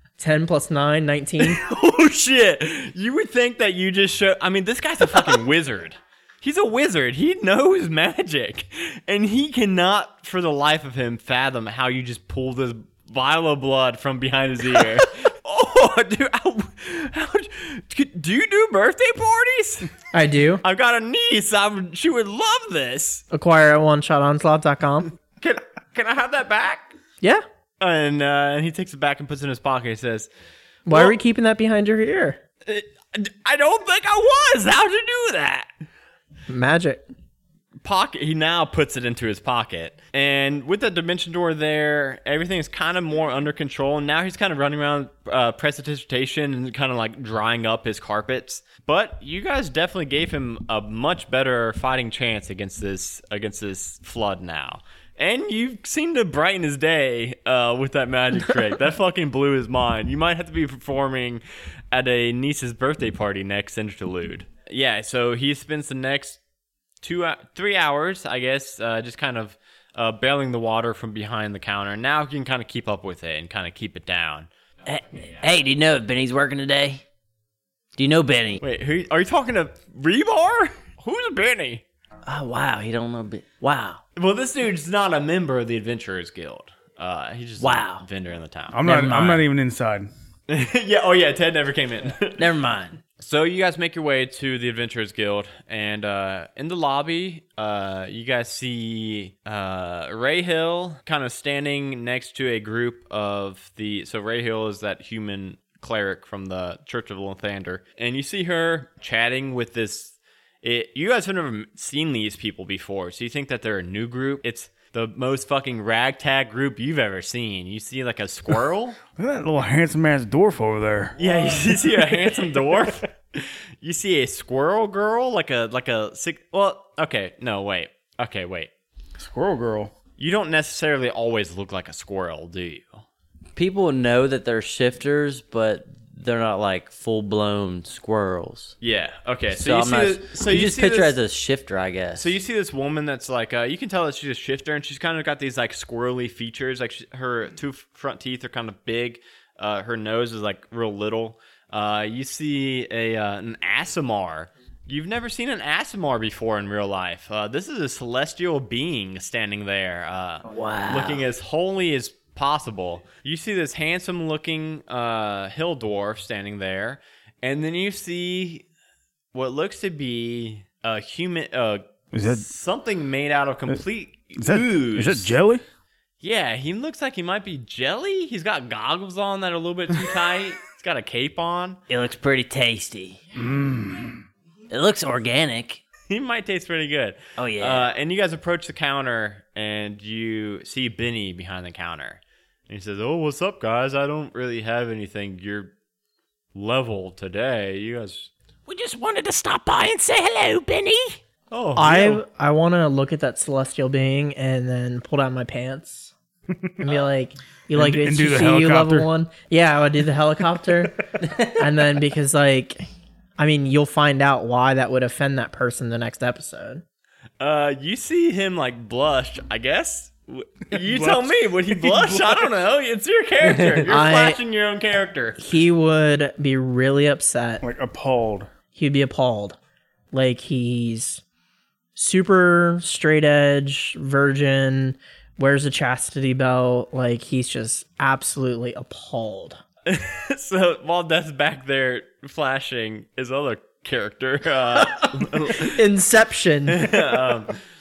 10 plus 9, 19. oh shit! You would think that you just show. I mean, this guy's a fucking wizard. He's a wizard. He knows magic, and he cannot, for the life of him, fathom how you just pull this vial of blood from behind his ear. oh, dude, how, how, do you do birthday parties? I do. I've got a niece. I would, she would love this. Acquire at one shot onslaught.com. Can can I have that back? Yeah. And uh, and he takes it back and puts it in his pocket. He says, Why are we keeping that behind your ear? "I I don't think I was. How'd you do that?" Magic. pocket he now puts it into his pocket and with the dimension door there everything is kind of more under control and now he's kind of running around uh, precipitation and kind of like drying up his carpets but you guys definitely gave him a much better fighting chance against this against this flood now and you seem to brighten his day uh, with that magic trick. That fucking blew his mind. You might have to be performing at a niece's birthday party next interlude. Yeah, so he spends the next two hou- three hours i guess uh, just kind of uh, bailing the water from behind the counter now he can kind of keep up with it and kind of keep it down Hey, do you know if Benny's working today? Do you know Benny? wait who are you talking to rebar who's benny Oh wow, he don't know. Ben- wow, well this dude's not a member of the adventurers guild uh, he's just Wow. a vendor in the town I'm not. I'm not even inside. yeah oh yeah ted never came in never mind. So you guys make your way to the Adventurers Guild, and uh, in the lobby, uh, you guys see uh, Ray Hill kind of standing next to a group of the. So Ray Hill is that human cleric from the Church of Lothander, and you see her chatting with this. It, you guys have never seen these people before, so you think that they're a new group. It's the most fucking ragtag group you've ever seen. You see like a squirrel. Look at that little handsome ass dwarf over there. Yeah, Um, you see a handsome dwarf. You see a squirrel girl, like a like a six. Well, okay, no, wait, okay, wait. Squirrel girl. You don't necessarily always look like a squirrel, do you? People know that they're shifters, but they're not like full blown squirrels. Yeah. Okay. So, So, you I'm see. not. the- so you, you, just see picture this- as a shifter, I guess. So you see this woman that's like, uh, you can tell that she's a shifter, and she's kind of got these like squirrely features. Like she, her two f- front teeth are kind of big. Uh, her nose is like real little. Uh, you see a uh, an Asimar. You've never seen an Asimar before in real life. Uh, this is a celestial being standing there, uh, Wow. looking as holy as possible. You see this handsome looking uh, hill dwarf standing there, and then you see what looks to be a human, uh, Is that Uh, something made out of complete Is that, is that jelly? Yeah, he looks like he might be jelly. He's got goggles on that are a little bit too tight. He's got a cape on. It looks pretty tasty. Mmm. It looks organic. He might taste pretty good. Oh, yeah. Uh, and you guys approach the counter and you see Benny behind the counter. And he says, "Oh, what's up, guys? I don't really have anything your level today. You guys." We just wanted to stop by and say hello, Benny. Oh, I I want to look at that celestial being and then pull down my pants and be like, "You like and it? do You the see you helicopter. level one? Yeah, I would do the helicopter, and then because like, I mean, you'll find out why that would offend that person the next episode. Uh, you see him like blush. I guess W- you tell me. Would he blush? I don't know. It's your character. You're I- flashing your own character. He would be really upset. Like appalled. He'd be appalled, like he's super straight edge virgin, wears a chastity belt. Like he's just absolutely appalled. So while Death's back there flashing his other character, uh, Inception.